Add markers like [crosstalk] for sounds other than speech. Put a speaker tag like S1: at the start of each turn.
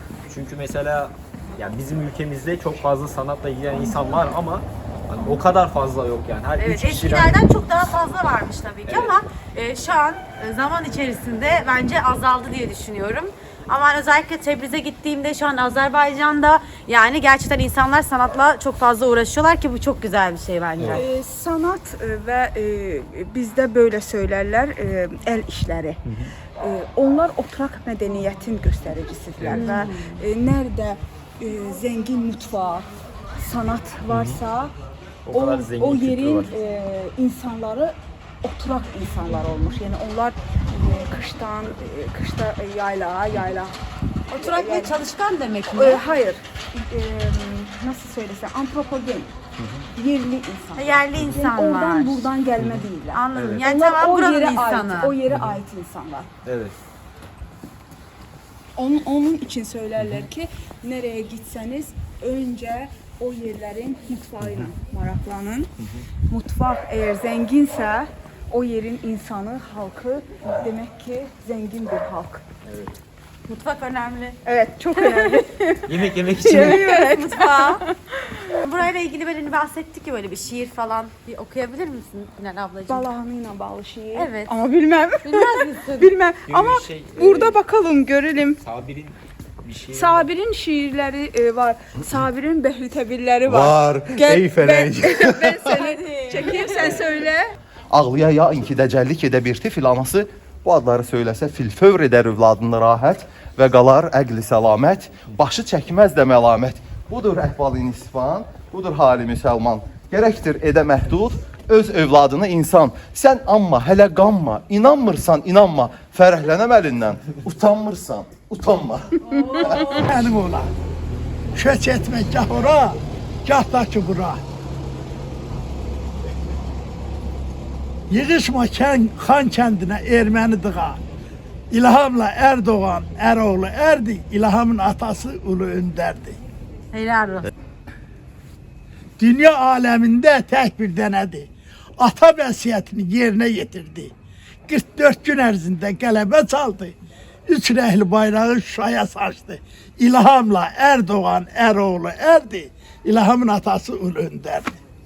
S1: Çünkü mesela yani bizim ülkemizde çok fazla sanatla ilgilenen insan var ama hani o kadar fazla yok yani. Her
S2: Evet,
S1: üç kişiden
S2: eskilerden çok daha fazla varmış tabii ki
S1: Evet.
S2: ama e, şu an e, zaman içerisinde bence azaldı diye düşünüyorum. Ama özellikle Tebriz'e gittiğimde şu an Azerbaycan'da yani gerçekten insanlar sanatla çok fazla uğraşıyorlar ki bu çok güzel bir şey bence.
S3: Ee, sanat e, ve e, bizde böyle söylerler e, el işleri. E, onlar oturak medeniyetin göstericisidirler ve e, nerede e, zengin mutfağı, sanat varsa
S1: O
S3: o,
S1: kadar zengin
S3: o
S1: kültürü
S3: yerin
S1: var.
S3: e, insanları oturak insanlar olmuş. Yani onlar e, kıştan e, kışta e, yaylağa, yayla
S2: Oturak ve çalışkan demek mi?
S3: E, hayır. E, nasıl söylesem antropogen. Yerli insan.
S2: Yerli
S3: Yani
S2: insanlar.
S3: oradan buradan gelme değiller.
S2: Anladım. Yani
S3: Onlar
S2: tamam
S3: o
S2: buranın
S3: yere
S2: insanı.
S3: ait, o yere ait insanlar.
S1: Evet.
S3: Onun, onun için söylerler ki nereye gitseniz önce o yerlerin mutfağıyla maraklanın. Mutfak eğer zenginse o yerin insanı, halkı demek ki zengin bir halk.
S2: Mutfak önemli.
S3: Evet, çok önemli. [laughs]
S1: Yemek yemek için.
S3: evet.
S2: Mutfağı. Burayla ilgili böyle bahsettik ki böyle bir şiir falan bir okuyabilir misin Günel ablacığım?
S3: Balağımıyla bağlı şiir.
S2: Evet.
S3: Ama bilmem.
S2: Bilmez misin? [laughs]
S3: bilmem.
S1: Yok,
S3: Ama
S1: şey,
S3: burada
S1: e,
S3: bakalım, görelim.
S1: Sabir'in bir şey
S3: Sabir'in şiirleri e, var. Sabir'in behlitebilleri var.
S4: Var.
S3: Gel,
S4: Ey.
S3: Ben, [laughs] ben seni çekeyim sen söyle.
S4: Ağlıya ya inki dəcəllik edə bir tifil anası bu adları söyləsə fil fövr edər övladını rahat və qalar əqli səlamət, başı çəkməz də məlamət. Budur əhval-i budur hali müsəlman. Gərəkdir edə məhdud öz övladını insan. Sən amma hələ qanma, inanmırsan, inanma. Fərəhlənəməlindən utanmırsan, utanma.
S5: Benim oğlan. Köç etmek gah ora, gah da ki bura. Yığışma kən, xan kəndinə erməni dığa. İlhamla Erdoğan, Eroğlu erdi, İlhamın atası Ulu Önderdi.
S2: Helal olsun.
S5: Dünya aləmində tək bir dənədir. Ata vəsiyyətini yerinə yetirdi. 44 gün ərzində qələbə çaldı. Üç rəhli bayrağı Şuşaya saçdı. İlhamla Erdoğan, Eroğlu erdi. İlhamın atası Ulu Önderdi.